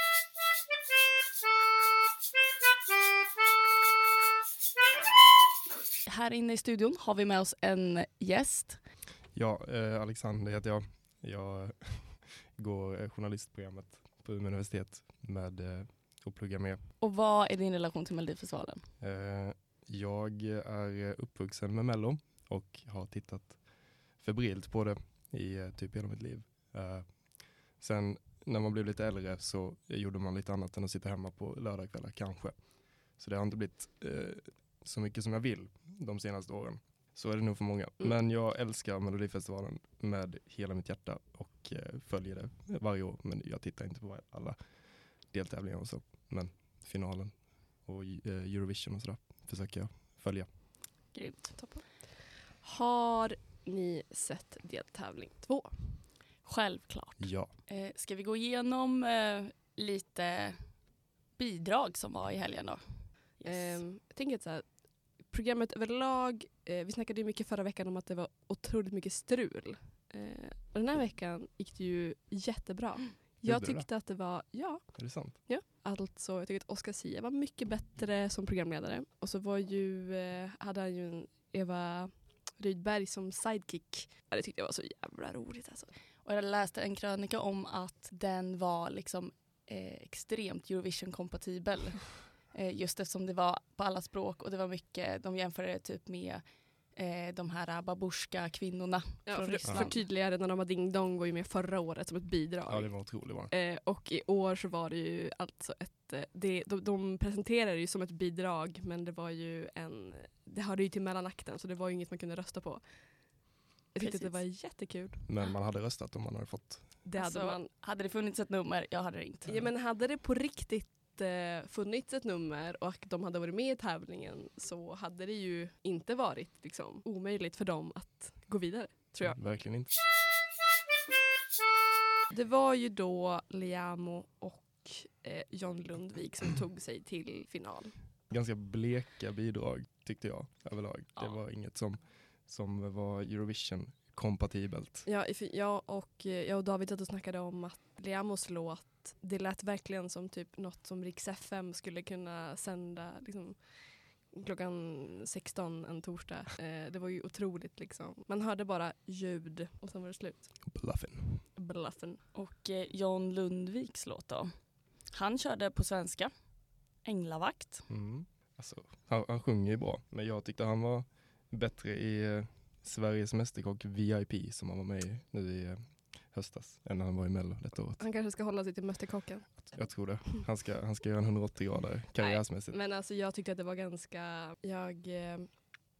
Här inne i studion har vi med oss en gäst. Ja, eh, Alexander heter jag. Jag eh, går eh, journalistprogrammet på Umeå universitet med eh, och pluggar med. Och vad är din relation till Melodifestivalen? Eh, jag är eh, uppvuxen med Mello och har tittat febrilt på det i eh, typ hela mitt liv. Eh, sen när man blev lite äldre så gjorde man lite annat än att sitta hemma på lördagkvällar kanske. Så det har inte blivit eh, så mycket som jag vill de senaste åren. Så är det nog för många. Mm. Men jag älskar Melodifestivalen med hela mitt hjärta och eh, följer det varje år. Men jag tittar inte på alla deltävlingar och så. Men finalen och eh, Eurovision och sådär försöker jag följa. Grymt. Toppen. Har ni sett deltävling två? Självklart. Ja. Eh, ska vi gå igenom eh, lite bidrag som var i helgen då? Ehm, jag tänker att så här, programmet överlag, eh, vi snackade ju mycket förra veckan om att det var otroligt mycket strul. Eh, och den här veckan gick det ju jättebra. Jag Mm. Gjorde det? tyckte att det var, ja, Är det sant? Alltså, jag tycker att Oscar Sia var mycket bättre som programledare. Och så var ju, eh, hade han ju en Eva Rydberg som sidekick. Ja, det tyckte jag var så jävla roligt alltså. Och jag läste en krönika om att den var liksom eh, extremt Eurovision-kompatibel. Eh, just eftersom det var på alla språk och det var mycket, de jämförde det typ med eh, de här baborska kvinnorna Ja, från för, Ryssland. för tydligare, när de var Ding Dong var ju med förra året som ett bidrag. Ja, det var otroligt bra. eh, och i år så var det ju alltså ett, eh, det, de, de presenterade det ju som ett bidrag men det var ju en, det hörde ju till mellanakten så det var ju inget man kunde rösta på. Jag tyckte att det var jättekul. Men man hade röstat om man hade fått. Det Alltså, hade man Hade det funnits ett nummer, jag hade ringt. Ja, men hade det på riktigt eh, funnits ett nummer och de hade varit med i tävlingen så hade det ju inte varit liksom, omöjligt för dem att gå vidare. Tror jag. Verkligen inte. Det var ju då Liamo och eh, John Lundvik som tog sig till final. Ganska bleka bidrag tyckte jag överlag. Ja. Det var inget som, som var Eurovision-kompatibelt. Ja, if- jag, och, eh, jag och David satt och snackade om att Liamos låt, det lät verkligen som typ något som Rix FM skulle kunna sända liksom, klockan 16 en torsdag. Eh, det var ju otroligt liksom. Man hörde bara ljud och sen var det slut. Bluffin. Bluffen. Och eh, John Lundviks låt då. Han körde på svenska. Änglavakt. Mm. Alltså, han, han sjunger ju bra, men jag tyckte han var bättre i eh, Sveriges Mästerkock VIP som han var med i nu i eh, höstas än han var i Mello detta året. Han kanske ska hålla sig till Mästerkocken. Jag tror det. Han ska, han ska göra en 180 grader karriärsmässigt. Men alltså jag tyckte att det var ganska, jag eh,